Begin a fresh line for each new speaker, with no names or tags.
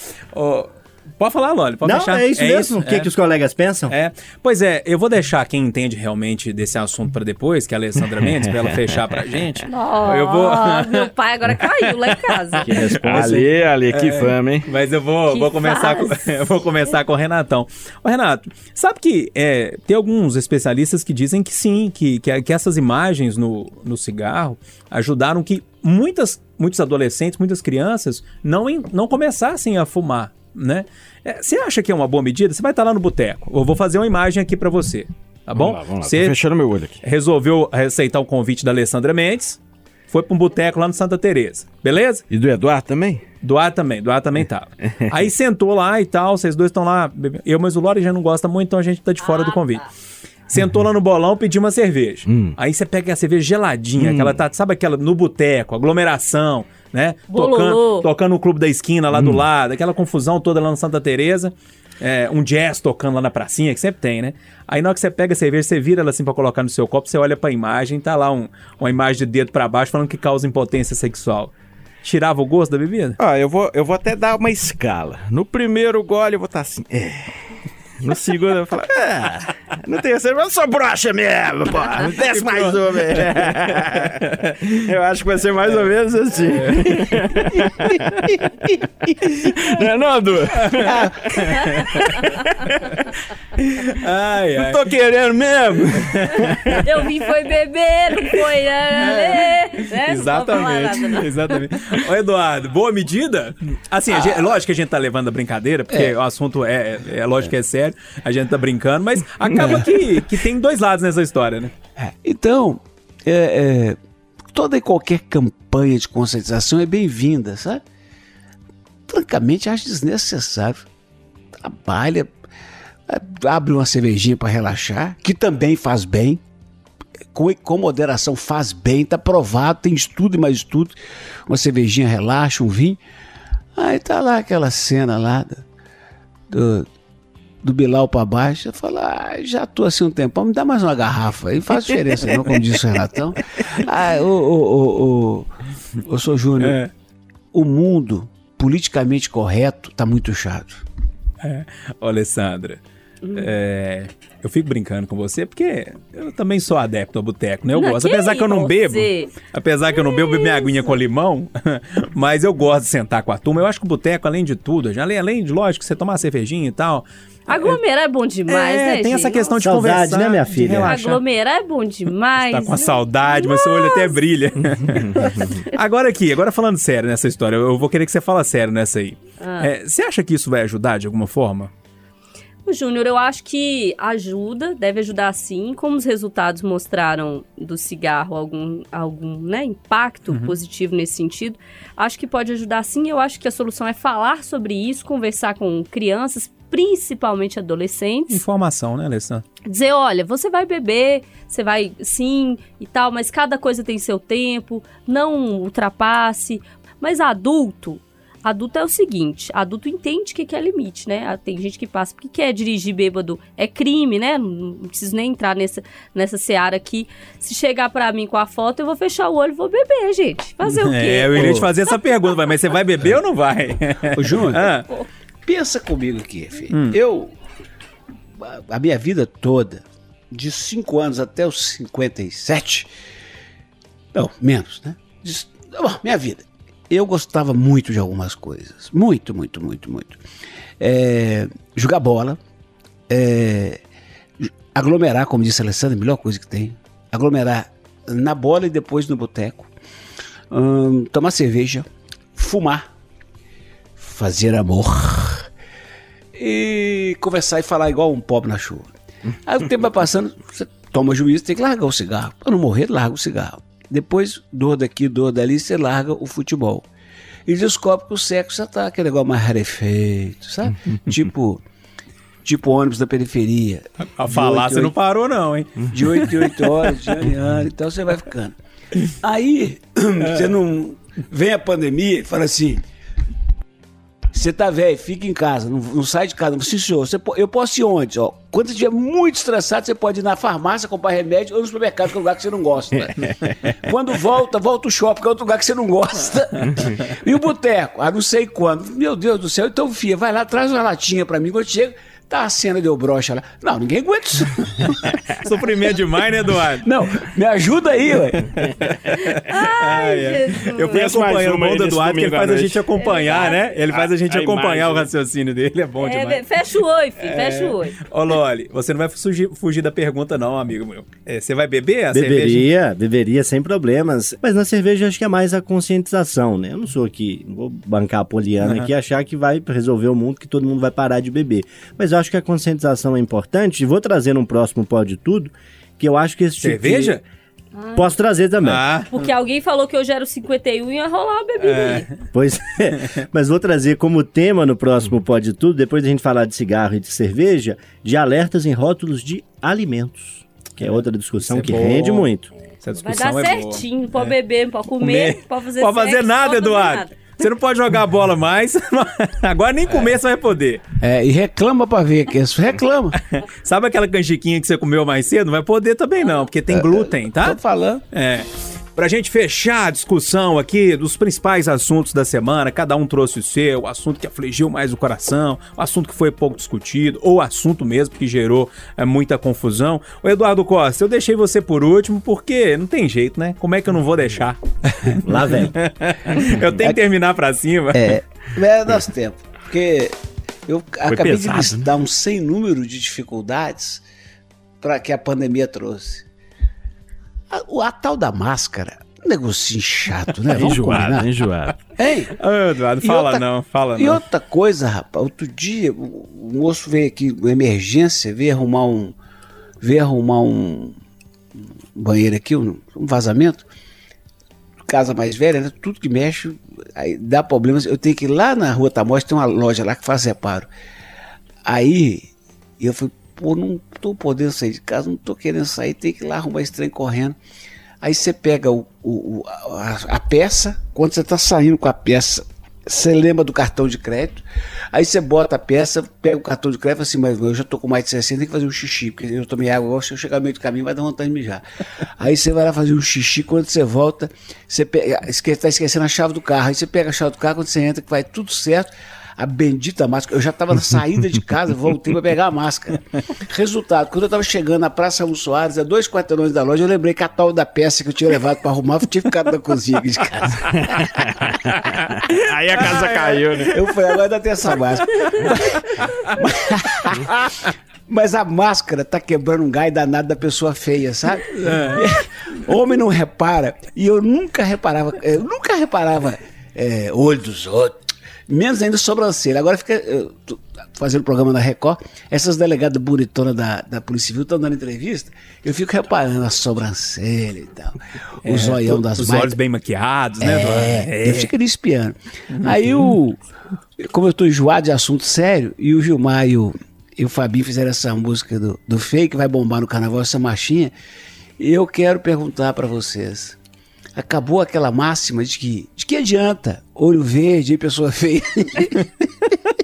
Ô, pode falar, Loli, pode
Não,
deixar.
é isso mesmo. o que,
é.
que os colegas pensam?
É, pois é, eu vou deixar quem entende realmente desse assunto pra depois, que é a Alessandra Mendes, pra ela fechar pra gente.
Ó,
Eu vou-
meu pai agora caiu lá em casa.
Que resposta.
Ali, ali, que
É.
fama, hein?
Mas eu vou,
Que
vou começar com, eu vou começar com o Renatão. Ô, Renato, sabe que é, tem alguns especialistas que dizem que sim, que, que, que essas imagens no, no cigarro ajudaram que muitas, muitos adolescentes, muitas crianças não, em- não começassem a fumar, né? É, Você acha que é uma boa medida? Você vai estar lá no boteco. Eu vou fazer uma imagem aqui pra você, tá bom?
Vamos lá, vamos lá. Tô
Você
fechando meu olho aqui.
resolveu aceitar o convite da Alessandra Mendes, foi pra um boteco lá no Santa Teresa, beleza?
E do Eduardo também?
Doar também, doar também tava. Aí sentou lá e tal, vocês dois estão lá. Eu, mas o Lore já não gosta muito, então a gente tá de fora do convite. Sentou lá no bolão, pediu uma cerveja. Aí você pega a cerveja geladinha, aquela tá, sabe aquela no boteco, aglomeração, né? Tocando, tocando no clube da esquina lá do lado, aquela confusão toda lá no Santa Teresa. É, um jazz tocando lá na pracinha, que sempre tem, né? Aí na hora que você pega a cerveja, você vira ela assim pra colocar no seu copo, você olha pra imagem, tá lá um- uma imagem de dedo pra baixo falando que causa impotência sexual. Tirava o gosto da bebida?
Ah, eu vou, eu vou até dar uma escala. No primeiro gole eu vou estar assim. É. No segundo eu falar. É. No terceiro eu sou broxa mesmo, pô. Desce mais uma. Eu acho que vai ser mais ou menos assim. Não é não, Du?
Ai, ai.
Tô querendo mesmo.
Eu vim foi beber, não foi, né? Não vou falar nada,
Exatamente,
não.
exatamente. Ô, Eduardo, boa medida? Assim, a gente- lógico que a gente tá levando a brincadeira, porque o assunto é, é, é lógico que é sério, a gente tá brincando, mas acaba que, que tem dois lados nessa história, né?
É, Então, é, é, toda e qualquer campanha de conscientização é bem-vinda, sabe? Francamente, acho desnecessário. Trabalha, é, abre uma cervejinha para relaxar, que também faz bem. Com, com moderação faz bem, tá provado, tem estudo e mais estudo. Uma cervejinha relaxa, um vinho. Aí tá lá aquela cena lá do, do Bilal para baixo. Eu falo, ah, já tô assim um tempão, me dá mais uma garrafa aí, faz diferença não, como disse o Renatão. Ah, ô, ô, ô, ô, ô, sou Júnior,
É.
o mundo politicamente correto tá muito chato.
Ô, Alessandra, é, eu fico brincando com você porque eu também sou adepto ao boteco, né? Eu
Não,
gosto.
que
Apesar que eu não bebo,
você?
apesar que eu não bebo, bebo minha aguinha com limão, mas eu gosto de sentar com a turma. Eu acho que o boteco, além de tudo, além, além de, lógico, você tomar cervejinha e tal.
Aglomerar é bom demais,
é,
né,
tem
gente?
essa questão de
Saudade,
conversar,
né, minha filha?
Aglomerar é bom demais.
Tá com uma
né?
saudade, mas seu olho até brilha. agora aqui, agora falando sério nessa história, eu vou querer que você fale sério nessa aí.
Ah.
É, você acha que isso vai ajudar de alguma forma?
O Júnior, eu acho que ajuda, deve ajudar sim. Como os resultados mostraram do cigarro algum, algum né, impacto positivo nesse sentido, acho que pode ajudar sim. Eu acho que a solução é falar sobre isso, conversar com crianças, principalmente adolescentes.
Informação, né, Alessandra?
dizer, olha, você vai beber, você vai sim e tal, mas cada coisa tem seu tempo, não ultrapasse. Mas adulto, adulto é o seguinte, adulto entende o que que é limite, né? Ah, Tem gente que passa, porque quer dirigir bêbado é crime, né? Não, preciso nem entrar nessa, nessa seara aqui. Se chegar pra mim com a foto, eu vou fechar o olho e vou beber, gente. Fazer o quê?
É, eu iria te fazer essa pergunta, vai, mas você vai beber ou não vai?
Ô, Júnior,
Ah,
pensa comigo aqui, filho. Eu, a- a minha vida toda, de 5 anos até os 57, não, menos, né? De- bom, minha vida. Eu gostava muito de algumas coisas. Muito, muito, muito, muito. É, jogar bola, é, aglomerar, como disse a Alessandra, a melhor coisa que tem. Aglomerar na bola e depois no boteco. Hum, tomar cerveja, fumar, fazer amor e conversar e falar igual um pobre na chuva. Aí o tempo vai passando, você toma juízo, tem que largar o cigarro. Para não morrer, larga o cigarro. Depois, dor daqui, dor dali, você larga o futebol. E descobre que o sexo já tá aquele negócio mais rarefeito, sabe? tipo, tipo ônibus da periferia.
A falar você não parou, não, hein?
de 8 em 8 horas, de ano em ano, então você vai ficando. Aí, você não. Vem a pandemia e fala assim. Você tá velho, fica em casa, não, não sai de casa. Sim, senhor, você eu posso ir onde? Ó, quando você estiver muito estressado, você pode ir na farmácia comprar remédio ou no supermercado, que é um lugar que você não gosta. quando volta, volta o shopping, que é outro lugar que você não gosta. e o boteco? Ah, não sei quando. Meu Deus do céu, então, filha, vai lá, traz uma latinha pra mim. Quando chega, tá a cena de brocha lá. Não, ninguém aguenta isso.
Sofrimento demais, né, Eduardo?
Não, me ajuda aí, ué.
Ai,
é.
Jesus.
Eu fui acompanhando o
aí
do Eduardo, que ele
domingo à
faz a gente acompanhar, né? Ele faz a gente
A
acompanhar
imagem.
o raciocínio dele, é bom
É,
demais.
fecha o oi, filho, fecha o oi.
Ô, Loli, você não vai fugir, fugir da pergunta, não, amigo meu. É, você vai beber a cerveja?
Beberia, beberia sem problemas. Mas na cerveja acho que é mais a conscientização, né? Eu não sou aqui, não vou bancar a poliana
Aham.
aqui e achar que vai resolver o mundo, que todo mundo vai parar de beber. Mas eu acho que a conscientização é importante. E vou trazer num próximo Pode Tudo, que eu acho que esse tipo de-
Cerveja?
Posso trazer também.
Ah,
Porque alguém falou que hoje era o 51 e ia rolar uma bebida aí.
Pois é. Mas vou trazer como tema no próximo Pode Tudo, depois da gente falar de cigarro e de cerveja, de alertas em rótulos de alimentos. Que é outra discussão
é
que
bom.
rende muito.
Vai
essa discussão
dar
é
certinho, não pode beber, não pode comer, pode fazer
Pode fazer
sexo,
nada,
não pode fazer
Eduardo.
nada.
Você não pode jogar bola mais. Agora nem comer você vai poder.
É, e reclama pra ver que isso reclama.
Sabe aquela canjiquinha que você comeu mais cedo? Não vai poder também não, porque tem glúten, tá?
Tô falando.
É. Pra gente fechar a discussão aqui dos principais assuntos da semana, cada um trouxe o seu, o assunto que afligiu mais o coração, o assunto que foi pouco discutido, ou o assunto mesmo que gerou é, muita confusão. O Eduardo Costa, eu deixei você por último porque não tem jeito, né? Como é que eu não vou deixar?
Lá vem.
eu tenho que terminar pra cima.
É, é nosso tempo. Porque eu acabei
pesado,
de listar um sem número de dificuldades para que a pandemia trouxe. A, o- a tal da máscara, um negocinho chato, né? Vamos
enjoado,
combinar?
enjoado.
Hein?
Ah, Eduardo,
E
fala
outra-
não, fala
E
não.
outra coisa, rapaz, outro dia o moço veio aqui, uma emergência, veio arrumar um. Veio arrumar um, um banheiro aqui, um, um vazamento. Casa mais velha, né? Tudo que mexe, aí dá problemas. Eu tenho que ir lá na rua Tamós, tem uma loja lá que faz reparo. Aí eu falei, pô, não tô podendo sair de casa, não tô querendo sair, tem que ir lá arrumar esse trem correndo. Aí você pega o, o- a, a peça, quando você tá saindo com a peça, você lembra do cartão de crédito, aí você bota a peça, pega o cartão de crédito e assim, mas eu já tô com mais de 60, tem que fazer um xixi, porque eu tomei água, se eu chegar no meio do caminho vai dar vontade de mijar. aí você vai lá fazer um xixi, quando você volta, você pega, esque, tá esquecendo a chave do carro, aí você pega a chave do carro, quando você entra, que vai tudo certo, a bendita máscara. Eu já estava na saída de casa, voltei para pegar a máscara. Resultado, quando eu estava chegando na Praça Ramos Soares, a dois quarteirões da loja, eu lembrei que a tal da peça que eu tinha levado para arrumar, eu tinha ficado na cozinha aqui de casa.
Aí a casa caiu, né?
Eu falei, agora tem essa máscara. Mas a máscara tá quebrando um gai danado da pessoa feia, sabe? Homem não repara. E eu nunca reparava, eu nunca reparava é, olho dos outros. Menos ainda sobrancelha. Agora fica. fazendo programa na Record, essas delegadas bonitonas da, da Polícia Civil estão dando entrevista, eu fico reparando a sobrancelha e tal. O zoião das
É, Os
maitas.
olhos bem maquiados, né, Eduardo?
É, eu fico ali espiando. Aí o. Como eu tô enjoado de assunto sério, e o Gilmar e o, e o Fabinho fizeram essa música do, do fake, vai bombar no carnaval, essa marchinha. Eu quero perguntar pra vocês. Acabou aquela máxima de que, de que adianta olho verde e pessoa feia?